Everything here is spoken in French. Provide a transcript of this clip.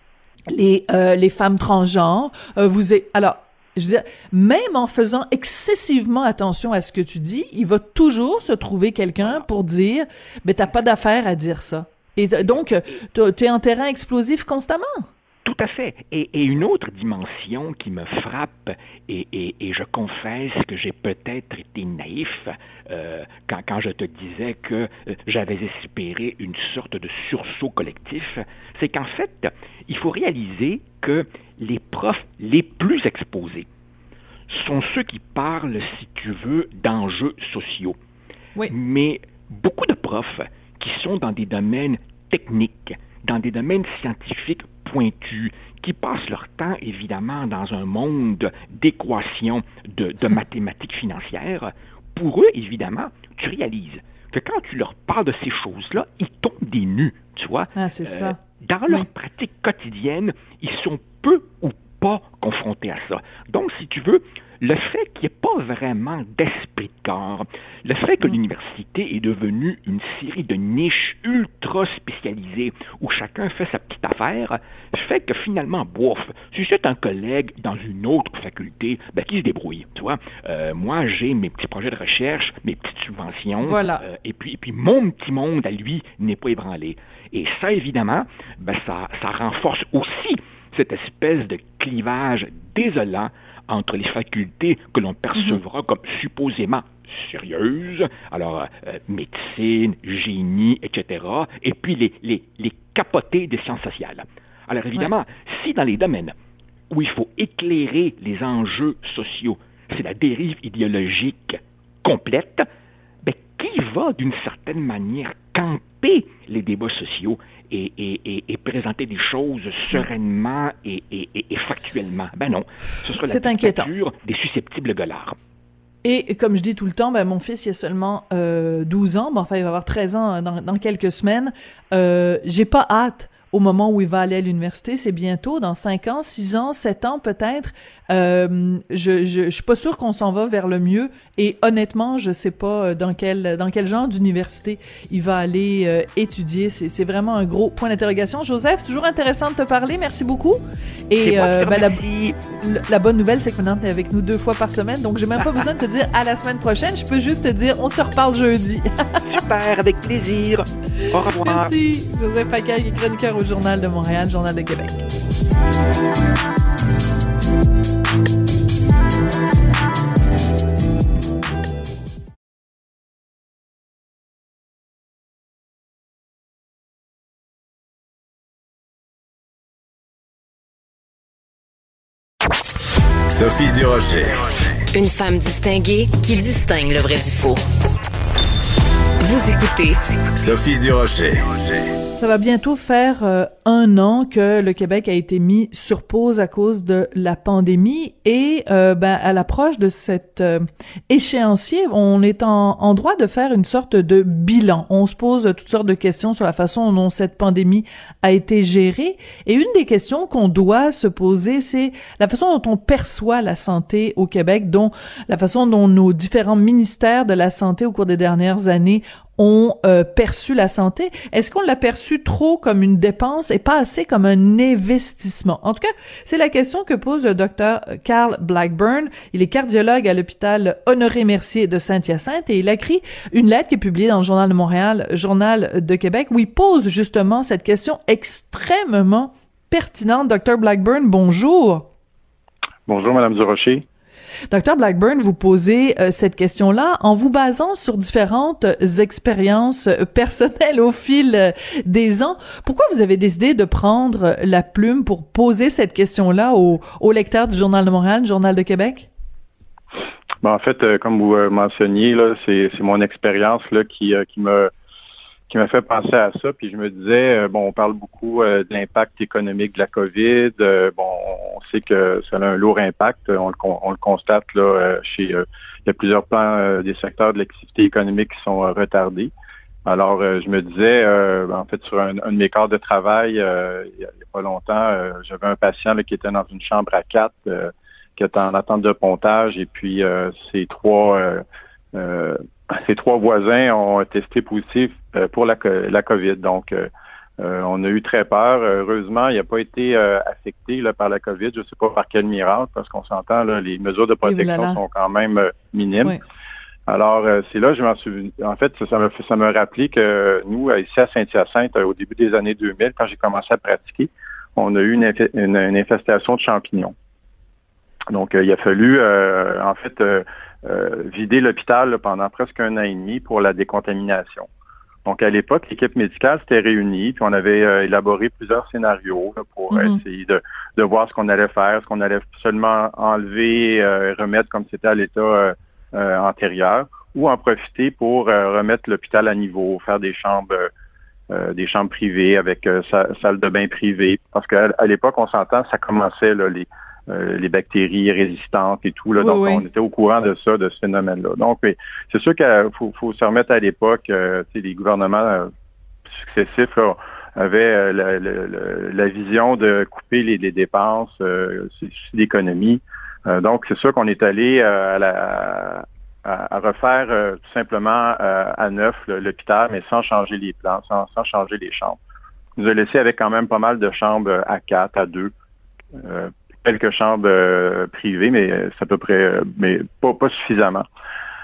les euh, les femmes transgenres, euh, vous êtes, alors. Je veux dire, même en faisant excessivement attention à ce que tu dis, il va toujours se trouver quelqu'un pour dire, ben t'as pas d'affaire à dire ça. Et donc, tu es en terrain explosif constamment. Tout à fait. Et, et une autre dimension qui me frappe, et, et- et je confesse que j'ai peut-être été naïf euh, quand, quand je te disais que euh, j'avais espéré une sorte de sursaut collectif, c'est qu'en fait, il faut réaliser que les profs les plus exposés sont ceux qui parlent, si tu veux, d'enjeux sociaux. Oui. Mais beaucoup de profs qui sont dans des domaines techniques, dans des domaines scientifiques pointus, qui passent leur temps, évidemment, dans un monde d'équations de, de mathématiques financières, pour eux, évidemment, tu réalises que quand tu leur parles de ces choses-là, ils tombent des nus, tu vois. Ah, c'est Euh, ça. Dans leur Oui. pratique quotidienne, ils sont peu ou pas confrontés à ça. Donc, si tu veux, le fait qu'il n'y ait pas vraiment d'esprit de corps, le fait que Mm. l'université est devenue une série de niches ultra spécialisées où chacun fait sa petite affaire, fait que finalement, bof, si c'est un collègue dans une autre faculté, ben, qui se débrouille, tu vois. Euh, moi, j'ai mes petits projets de recherche, mes petites subventions, Voilà. euh, et, puis, et puis mon petit monde à lui n'est pas ébranlé. Et ça, évidemment, ben, ça, ça renforce aussi cette espèce de clivage désolant entre les facultés que l'on percevra comme supposément sérieuses, alors euh, médecine, génie, etc., et puis les, les, les capotés des sciences sociales. Alors évidemment, si dans les domaines où il faut éclairer les enjeux sociaux, c'est la dérive idéologique complète, ben, qui va d'une certaine manière les débats sociaux et, et- et- et présenter des choses sereinement et, factuellement? Ben non, ce sera la C'est inquiétant. dictature des susceptibles gueulards. Et comme je dis tout le temps, ben, mon fils, il a seulement euh, 12 ans, ben, enfin, il va avoir 13 ans euh, dans, dans quelques semaines. Euh, J'ai pas hâte au moment où il va aller à l'université, c'est bientôt, dans 5 ans, 6 ans, 7 ans peut-être. Euh, je, je, je suis pas sûre qu'on s'en va vers le mieux. Et honnêtement, je sais pas euh, dans quel, dans quel genre d'université il va aller euh, étudier. C'est vraiment un gros point d'interrogation. Joseph, toujours intéressant de te parler. Merci beaucoup. Et euh, ben, la, bonne nouvelle, c'est que maintenant, tu es avec nous deux fois par semaine, donc j'ai même pas besoin de te dire à la semaine prochaine. Je peux juste te dire, on se reparle jeudi. Super, avec plaisir. Au revoir. Merci. Joseph Pacaille, chroniqueur au Journal de Montréal, Journal de Québec. Sophie Durocher. Une femme distinguée qui distingue le vrai du faux. Vous écoutez Sophie Durocher. Ça va bientôt faire euh, un an que le Québec a été mis sur pause à cause de la pandémie et euh, ben, à l'approche de cet euh, échéancier, on est en, en, droit de faire une sorte de bilan. On se pose toutes sortes de questions sur la façon dont cette pandémie a été gérée et une des questions qu'on doit se poser, c'est la façon dont on perçoit la santé au Québec, dont la façon dont nos différents ministères de la santé au cours des dernières années ont euh, perçu la santé. Est-ce qu'on l'a perçu trop comme une dépense et pas assez comme un investissement? En tout cas, c'est la question que pose le docteur Carl Blackburn. Il est cardiologue à l'hôpital Honoré-Mercier de Saint-Hyacinthe et il a écrit une lettre qui est publiée dans le Journal de Montréal, Journal de Québec, où il pose justement cette question extrêmement pertinente. Docteur Blackburn, bonjour. Bonjour, Madame Durocher. Docteur Blackburn, vous posez euh, cette question-là en vous basant sur différentes expériences personnelles au fil euh, des ans. Pourquoi vous avez décidé de prendre la plume pour poser cette question-là aux au lecteurs du Journal de Montréal, du Journal de Québec? Ben, en fait, euh, comme vous mentionniez, c'est, mon expérience qui, qui me qui m'a fait penser à ça. Puis je me disais, euh, bon, on parle beaucoup euh, de l'impact économique de la COVID. Euh, bon, on sait que ça a un lourd impact. On le, on le constate là chez il y a plusieurs plans des secteurs de l'activité économique qui sont retardés. Alors, je me disais, en fait, sur un, de mes corps de travail, il n'y a, pas longtemps, j'avais un patient qui était dans une chambre à quatre, qui était en attente de pontage, et puis ces trois ces trois voisins ont testé positif euh, pour la, la COVID. Donc, euh, euh, on a eu très peur. Heureusement, il n'a pas été affecté là, par la COVID. Je ne sais pas par quel miracle, parce qu'on s'entend, les mesures de protection sont quand même minimes. Alors, c'est là, je m'en suis. En fait, ça me ça me rappelé que nous, ici à Saint-Hyacinthe, au début des années 2000, quand j'ai commencé à pratiquer, on a eu une, une, infestation de champignons. Donc, il a fallu, en fait, euh, vider l'hôpital pendant presque un an et demi pour la décontamination. Donc, à l'époque, l'équipe médicale s'était réunie, puis on avait euh, élaboré plusieurs scénarios pour mhm. essayer de, de, voir ce qu'on allait faire, ce qu'on allait seulement enlever et euh, remettre comme c'était à l'état antérieur, ou en profiter pour remettre l'hôpital à niveau, faire des chambres des chambres privées avec salle de bain privée. Parce qu'à l'époque, on s'entend, ça commençait là, les, euh, les bactéries résistantes et tout. Là, donc, on était au courant de ça, de ce phénomène-là. Donc, c'est sûr qu'il faut, faut, se remettre à l'époque, euh, les gouvernements euh, successifs avaient la, vision de couper les, dépenses d'économie. donc, c'est sûr qu'on est allé à, la, à, refaire tout simplement à neuf l'hôpital, mais sans changer les plans, sans, sans changer les chambres. On nous a laissé avec quand même pas mal de chambres à quatre, à deux, quelques chambres euh, privées, mais euh, c'est à peu près, euh, mais pas, pas suffisamment.